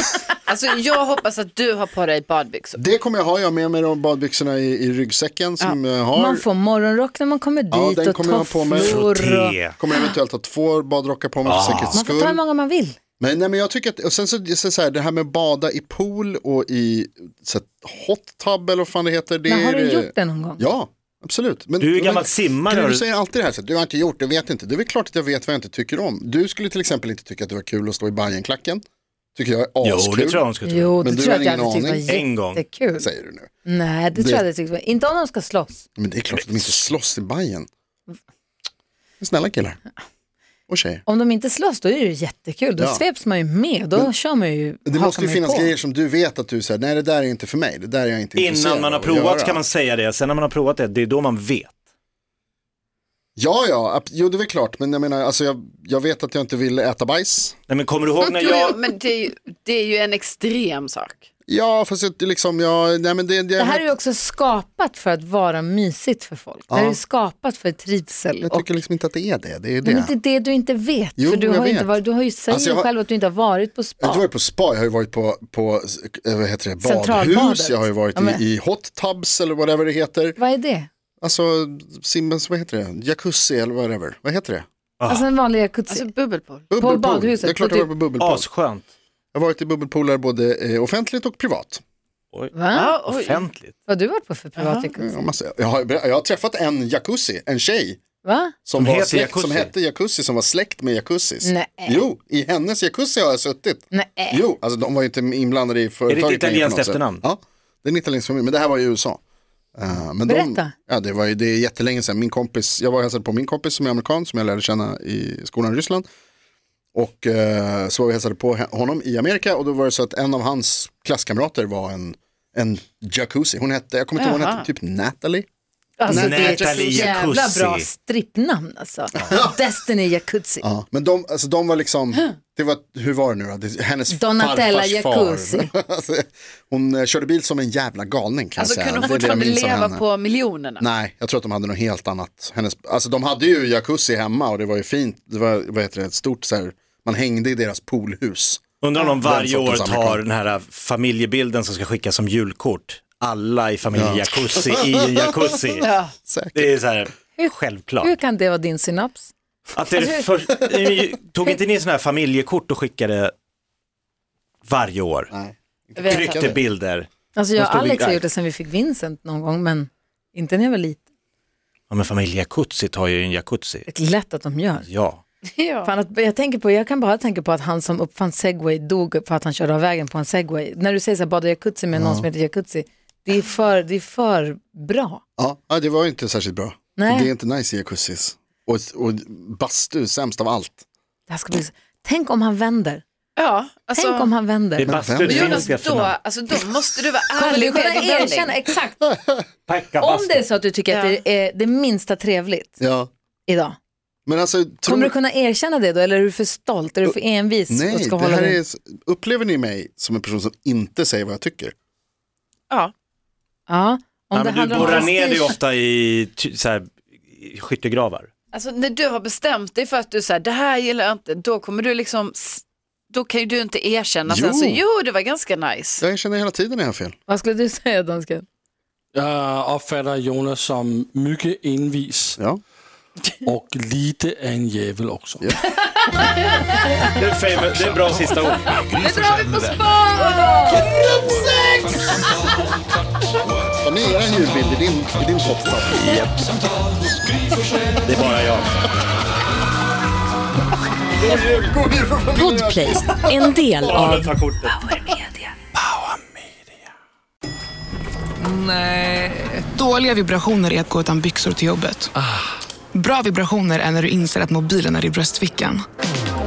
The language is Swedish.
Alltså jag hoppas att du har på dig badbyxor. det kommer jag ha, jag har med mig de badbyxorna i, i ryggsäcken som jag har. Man får morgonrock när man kommer dit Ja, den och kommer jag ha på mig. tofflor. och- Frotté. Kommer eventuellt ha två badrockar på mig Ah. för säkerhets Man får ta hur skull. många man vill. Men, nej, men jag tycker att, och sen så, så, så här, det här med att bada i pool och i så här, hot tub eller vad fan det heter. Det Men har är du det- gjort det någon gång? Ja, absolut. Men, Du är ju gammal men- simmare, Gud, har Du du- säger alltid det här, så, du har inte gjort det, vet inte. Det är väl klart att jag vet vad jag inte tycker om. Du skulle till exempel inte tycka att det var kul att stå i Bajenklacken. Tycker jag är Jo, askul. det tror jag hon skulle tro. Jo, det Men du tror jag har att jag hade ingen tyckt var aning. En gång. jättekul. Säger du nu. Nej, det tror Det- jag hade tyckt var... Inte om de ska slåss. Men det är klart att de inte slåss i Bajen. Mm. Men Snälla killar. Och tjejer. Om de inte slåss då är det ju jättekul, då Ja. sveps man ju med, då kör man ju, Det hakar måste ju man finnas på. grejer som du vet att du säger, nej det där är inte för mig, det där är jag inte intresserad Innan man har av att göra." provat kan man säga det. Sen när man har provat det, det är då man vet. Ja, ja, ab- jo det är väl klart, men jag menar, alltså, jag, jag vet att jag inte vill äta bajs. Nej, men kommer du ihåg när Jo, jo, jag... men det är, ju, det är ju en extrem sak. Ja, fast jag, liksom, jag, nej men det, det, Det här är ju också skapat för att vara mysigt för folk. Det här är ju skapat för trivsel. jag och, tycker liksom inte att det är det, det är det. Men det är det du inte vet, Jo, för du jag har, ju inte vet. varit, du har ju säger Alltså, jag har- själv att du inte har varit på spa. Jag har inte varit på spa, jag har ju varit på, på eh, vad heter det, badhus, Centralbadet. jag har ju varit Ja, men- i, i hot tubs eller whatever det heter. Vad är det? Alltså, simmens, vad heter det, jacuzzi eller whatever, vad heter det? Alltså en vanlig jacuzzi. Alltså bubbelpool. Bubbelpool. badhuset, Det är klart på typ- jag har varit på bubbelpool. Asskönt. Jag har varit i bubbelpooler både eh, offentligt och privat. Va? ah. Ja, oj. Offentligt. Vad har du varit på för privat jacuzzi? Jag, måste, jag, har, jag har träffat en jacuzzi, en tjej, Va? som, Som var heter släkt, jacuzzi? som hette jacuzzi, som var släkt med jacuzzis. Nej. Jo, i hennes jacuzzi har jag suttit. Nej. Jo, alltså de var ju inte inblandade i företaget. längre på italienskt något sätt. efternamn? Ja, det är en italiensk familj, men det här var i USA. Eh, men Berätta. De, ja, det var ju det är jättelänge sedan. Min kompis, jag var och hälsade på min kompis som är amerikan, som jag lärde känna i skolan i Ryssland. Och eh, så var vi och hälsade på he- honom i Amerika och då var det så att en av hans klasskamrater var en, en jacuzzi. Hon hette, jag kommer inte ihåg, hon Jaha. hette typ Natalie. Alltså det är ett så Natalie jävla Jacuzzi. bra strippnamn alltså. Destiny Jacuzzi. Ja, men de, alltså, de var liksom, det var, hur var det nu då? Det, hennes Donatella farfars Jacuzzi. far. alltså, hon eh, körde bil som en jävla galning kan Alltså jag säga. kunde hon Det är det jag fortfarande minns av leva henne. på miljonerna? Nej, jag tror att de hade något helt annat. Hennes, alltså de hade ju jacuzzi hemma och det var ju fint. Det var vad heter det, ett stort så här, man hängde i deras poolhus. Undrar om de varje Den år sortens tar amerikan. den här familjebilden som ska skickas som julkort. Alla i familjen jacuzzi i en jacuzzi. Säkert. Det är så här, självklart. Hur kan det vara din synaps? Att det är det alltså- för... Ni- Tog inte ni sådana här familjekort och skickade varje år? Nej. Jag vet inte. Tryckte bilder. Alltså jag och Fast då vi- Alex har nej. gjort det sen vi fick Vincent någon gång, men inte när jag var liten. Ja men familjejacuzzi tar ju en jacuzzi. Det är lätt att de gör. Ja. Ja. Fan att, jag, tänker på, jag kan bara tänka på att han som uppfann segway dog för att han körde av vägen på en segway. När du säger så här, bada jacuzzi med någon som heter jacuzzi, det är för, det är för bra. Ja, ja, det var ju inte särskilt bra. Nej. Det är inte nice i jacuzzis. Och, och bastu, sämst av allt. Det här ska bli, så- tänk om han vänder. Ja, alltså, Tänk om han Det är vänder. bastu, det Jonas, finns då, efternamn. alltså, då måste du vara Kan du ärlig med kunna din vändning. erkänna exakt? Pekka Om bastu. det är så att du tycker att Ja. det är det minsta trevligt Ja. idag, Men alltså, tror... kommer du kunna erkänna det då? Eller är du för stolt? Är du för envis? och Nej, ska det hålla här dig? är... upplever ni mig som en person som inte säger vad jag tycker? Ja. Ja, om Ja, det men du handlar om borrar ner dig prestige. ofta i, ty- så här, i skyttegravar. Alltså när du har bestämt dig för att du säger det här gillar jag inte, då kommer du liksom, s- då kan ju du inte erkänna sen Jo. så jo det var ganska nice. Jag känner hela tiden när jag har fel. Vad skulle du säga dansken? Jag uppfattar Jonas som mycket envis Ja. och lite av en jävel också. Det är, fam- det är bra sista ord. Nu drar vi på spa! Ta med er ljudbild i din, i din pottapp. Det är bara jag. God jul för familjen! Podplay, en del av Ta kortet. Dåliga vibrationer är att gå utan byxor till jobbet. Bra vibrationer är när du inser att mobilen är i bröstfickan.